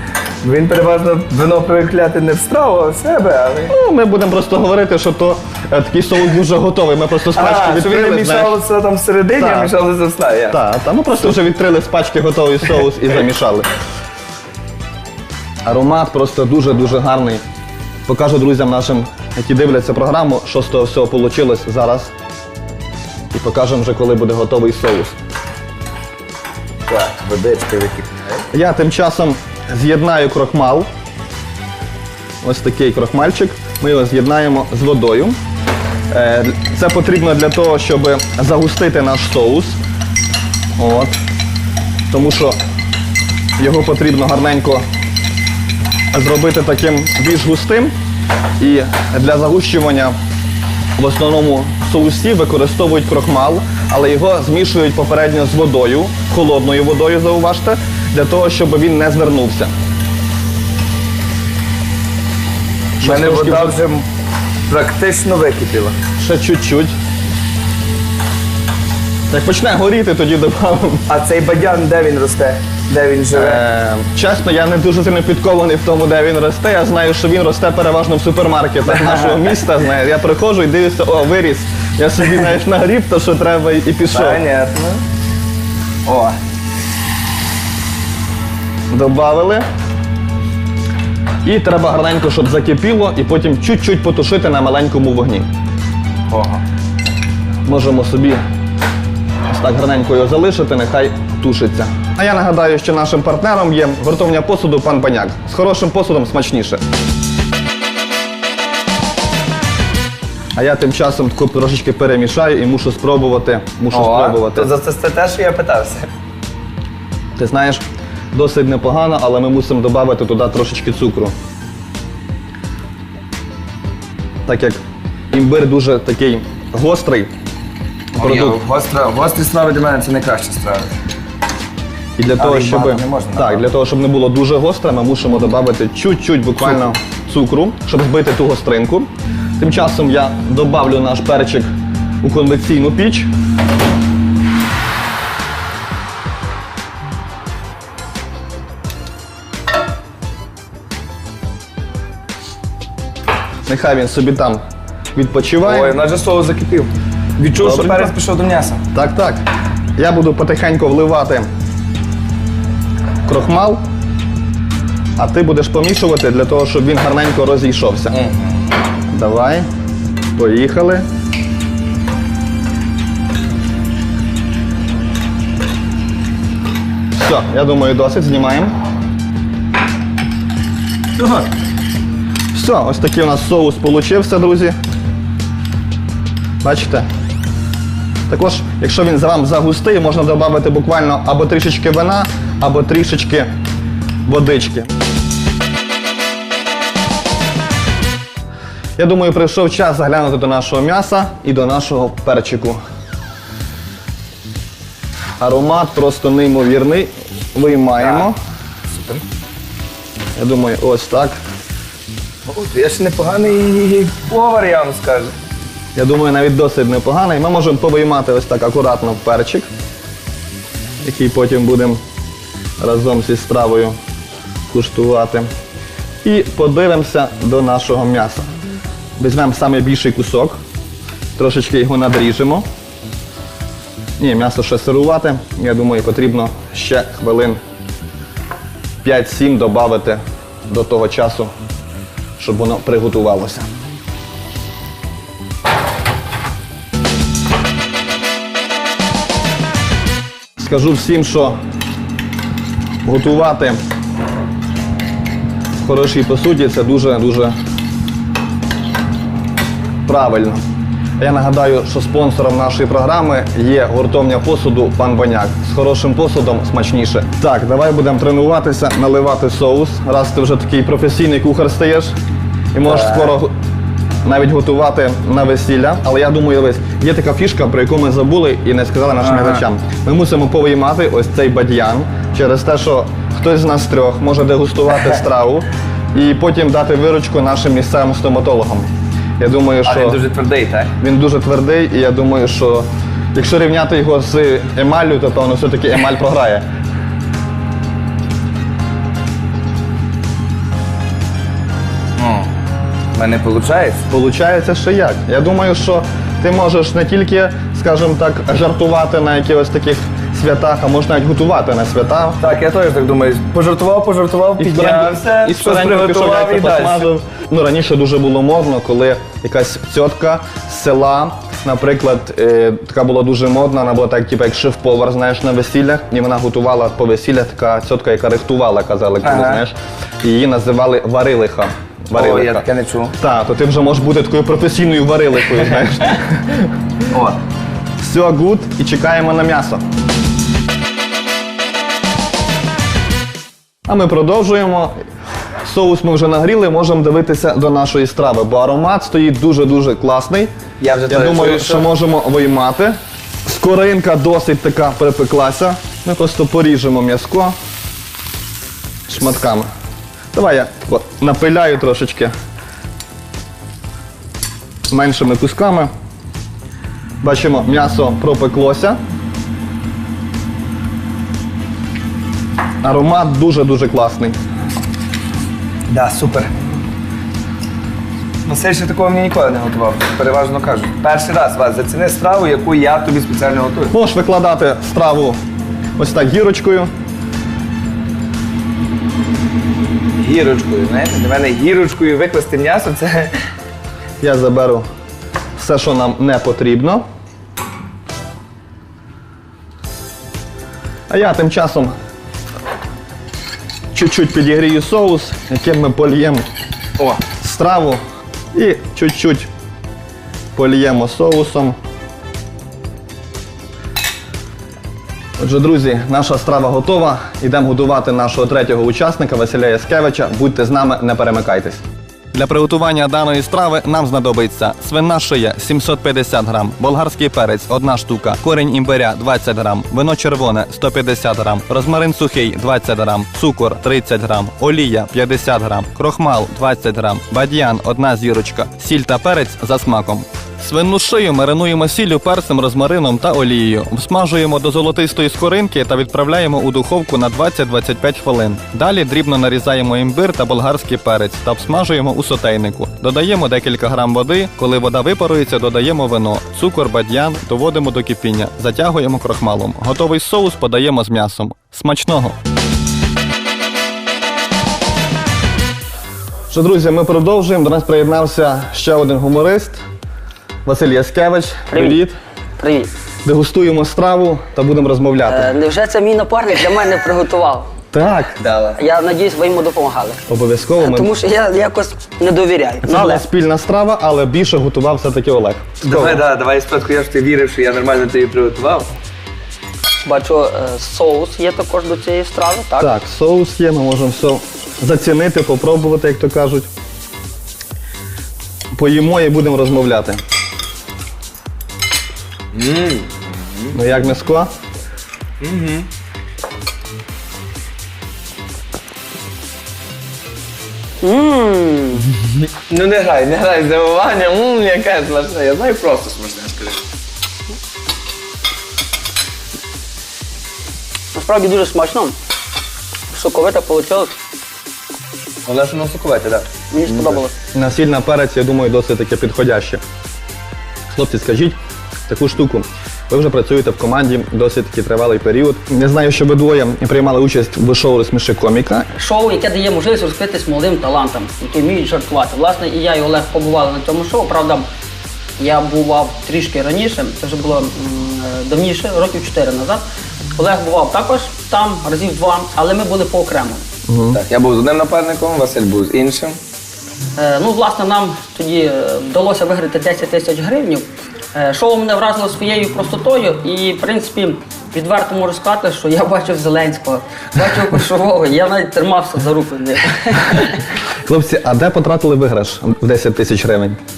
Він переважно вино привикляти не в страву, а в себе, але. Ну, ми будемо просто говорити, що то е, такий соус вже готовий. Ми просто з пачки А, що він не відкрили. знаєш. мішалося там всередині, а Так. мішалося ясно. Так, та, ми просто вже відкрили з пачки готовий соус і замішали. Аромат просто дуже-дуже гарний. Покажу друзям нашим, які дивляться програму, що з того всього вийшло зараз. І покажемо вже, коли буде готовий соус. Так, водичка википляє. Я тим часом з'єднаю крохмал. Ось такий крохмальчик. Ми його з'єднаємо з водою. Е, Це потрібно для того, щоб загустити наш соус. От. Тому що його потрібно гарненько зробити таким більш густим. І для загущування в основному соусі використовують крохмал, але його змішують попередньо з водою, холодною водою, зауважте, для того, щоб він не звернувся. У мене вода вже- вже практично википіла. Ще чуть-чуть. Як почне горіти, тоді додамо. А цей бадян, де він росте? Де він живе? Е, чесно, я не дуже сильно підкований в тому, де він росте. Я знаю, що він росте переважно в супермаркетах нашого міста. Знаю. Я приходжу і дивлюся, о, виріс. Я собі знаєш, нагріб, то що треба, і пішов. Понятно. О, Добавили. І треба гарненько, щоб закипіло, і потім чуть-чуть потушити на маленькому вогні. ого. Можемо собі так гарненько його залишити, нехай тушиться. А я нагадаю, що нашим партнером є гуртовня посуду пан Баняк. З хорошим посудом смачніше. А я тим часом таку трошечки перемішаю і мушу спробувати. Мушу О, спробувати. то за це, це те, що я питався. Ти знаєш, досить непогано, але ми мусимо додати туди трошечки цукру. Так як імбир дуже такий гострий продукт. Гостра, гострі страви для мене це найкращі страви. І для того, Але їх щоб багато не можна, так, для того, щоб не було дуже гостре, ми мусимо додати чуть-чуть буквально цукру, щоб збити ту гостринку. Тим часом я добавлю наш перчик у конвекційну піч. Нехай він собі там відпочиває. Ой, у нас же соус закипів. Відчув, що Добренько. перець пішов до м'яса. Так, так. Я буду потихеньку вливати крохмал, а ти будеш помішувати для того, щоб він гарненько розійшовся. Давай. Поїхали. Все, я думаю, досить. Знімаємо. Все, ось такий у нас соус получився, друзі. Бачите? Також, якщо він за вам загустий, можна додати буквально або трішечки вина, або трішечки водички. Я думаю, прийшов час заглянути до нашого м'яса і до нашого перчику. Аромат просто неймовірний. Виймаємо. Супер. Я думаю, ось так. О, Я ж непоганий повар, я вам скажу. Я думаю, навіть досить непоганий. Ми можемо повиймати ось так акуратно перчик, який потім будемо разом зі стравою куштувати. І подивимося до нашого м'яса. Візьмемо найбільший кусок, трошечки його надріжемо. Ні, м'ясо ще сирувати. Я думаю, потрібно ще хвилин 5-7 додати до того часу, щоб воно приготувалося. Скажу всім, що готувати в хорошій посуді це дуже-дуже правильно. Я нагадаю, що спонсором нашої програми є гуртовня посуду пан Баняк. З хорошим посудом смачніше. Так, давай будемо тренуватися, наливати соус. Раз ти вже такий професійний кухар стаєш і можеш скоро навіть готувати на весілля. Але я думаю, є така фішка, про яку ми забули і не сказали нашим Ага. глядачам. Ми мусимо повиймати ось цей бадьян через те, що хтось з нас трьох може дегустувати страву. і потім дати виручку нашим місцевим стоматологам. Я думаю, А що він дуже твердий, так? він дуже твердий, і я думаю, що якщо рівняти його з емаллю, то певно все-таки емаль програє. Мене виходить. Получається, що як? Я думаю, що ти можеш не тільки, скажімо так, жартувати на якихось таких святах, а можна навіть готувати на свята. Так, я теж так думаю. Пожартував, пожартував, піднявся, і щось скоренько пішов приготував і далі. посмажив. Ну, раніше дуже було модно, коли якась тітка з села, наприклад, е, така була дуже модна, вона була так, типу, як шеф-повар, знаєш, на весіллях, і вона готувала по весіллях, така тітка, яка рихтувала, казали, коли, Ага. знаєш. І її називали варилиха. О, я таке не чув. Так, то ти вже можеш бути такою професійною варилихою, знаєш. О, Все гуд і чекаємо на м'ясо. А ми продовжуємо. Соус ми вже нагріли, можемо дивитися до нашої страви, бо аромат стоїть дуже-дуже класний. Я вже Я думаю, чую, що що- можемо виймати. Скоринка досить така припеклася. Ми просто поріжемо м'язко шматками. Давай я от, напиляю трошечки меншими кусками. Бачимо, м'ясо пропеклося. Аромат дуже-дуже класний. да, супер. Василь ще такого мені ніколи не готував. Переважно кажу. Перший раз вас заціни страву, яку я тобі спеціально готую. Можеш викладати страву ось так гірочкою. Гірочкою, знаєте, для мене гірочкою викласти м'ясо це Я заберу все, що нам не потрібно. А я тим часом чуть-чуть підігрію соус, яким ми польємо О, страву і чуть-чуть поліємо соусом. Отже, друзі, наша страва готова. Йдемо годувати нашого третього учасника Василя Яскевича. Будьте з нами, не перемикайтесь. Для приготування даної страви нам знадобиться свинна шия 750 грам, болгарський перець 1 штука, корінь імбиря 20 грам, вино червоне 150 грам, розмарин сухий 20 грам, цукор 30 грам, олія 50 грам, крохмал 20 грам, бадьян 1 зірочка, сіль та перець за смаком. Свинну шию маринуємо сіллю, перцем, розмарином та олією. Всмажуємо до золотистої скоринки та відправляємо у духовку на 20-25 хвилин. Далі дрібно нарізаємо імбир та болгарський перець та обсмажуємо у сотейнику. Додаємо декілька грам води. Коли вода випарується, додаємо вино, цукор, бадьян, доводимо до кипіння, затягуємо крохмалом. Готовий соус подаємо з м'ясом. Смачного! Що, друзі, ми продовжуємо. До нас приєднався ще один гуморист Василь Яскевич. Привіт. Привіт. Дегустуємо страву та будемо розмовляти. Е, невже це мій напарник для мене приготував? Так, дала. Я надіюсь, ви йому допомагали. обов'язково. Ми... Тому що я якось не довіряю. Це Ну, була але спільна страва, але більше готував все-таки Олег. Давай, да, давай спочатку, я ж ти вірив, що я нормально тобі приготував. бачу, е, соус є також до цієї страви, так? Так, соус є, ми можемо все зацінити, попробувати, як то кажуть. Поїмо і будемо розмовляти. Ну як м'яско? Ну не грай, не грай здивування, ммм, яке смачне. Я знаю просто смачне, скажи. Насправді дуже смачно. Соковите вийшло. Вона ж воно соковите, так. Мені сподобалось. На сіль на перець, я думаю, досить таки підходяще. Хлопці, скажіть таку штуку. Ви вже працюєте в команді досить таки тривалий період. Не знаю, що ви двоє приймали участь в шоу «Розсміши коміка. Шоу, яке дає можливість розкритись молодим талантам, які вміють жартувати. Власне, і я, і Олег побували на цьому шоу. Правда, я бував трішки раніше, це вже було м, е, давніше, років 4 назад. Олег бував також там разів два, але ми були поокремо. Так, я був з одним напарником, Василь був з іншим. Е, Ну, власне, нам тоді е, вдалося виграти 10 тисяч гривень. Е, Шоу мене вразило своєю простотою і, в принципі, відверто можу сказати, що я бачив Зеленського, бачив Кошового, я навіть тримався за руку. Хлопці, а де потратили виграш в 10 тисяч гривень?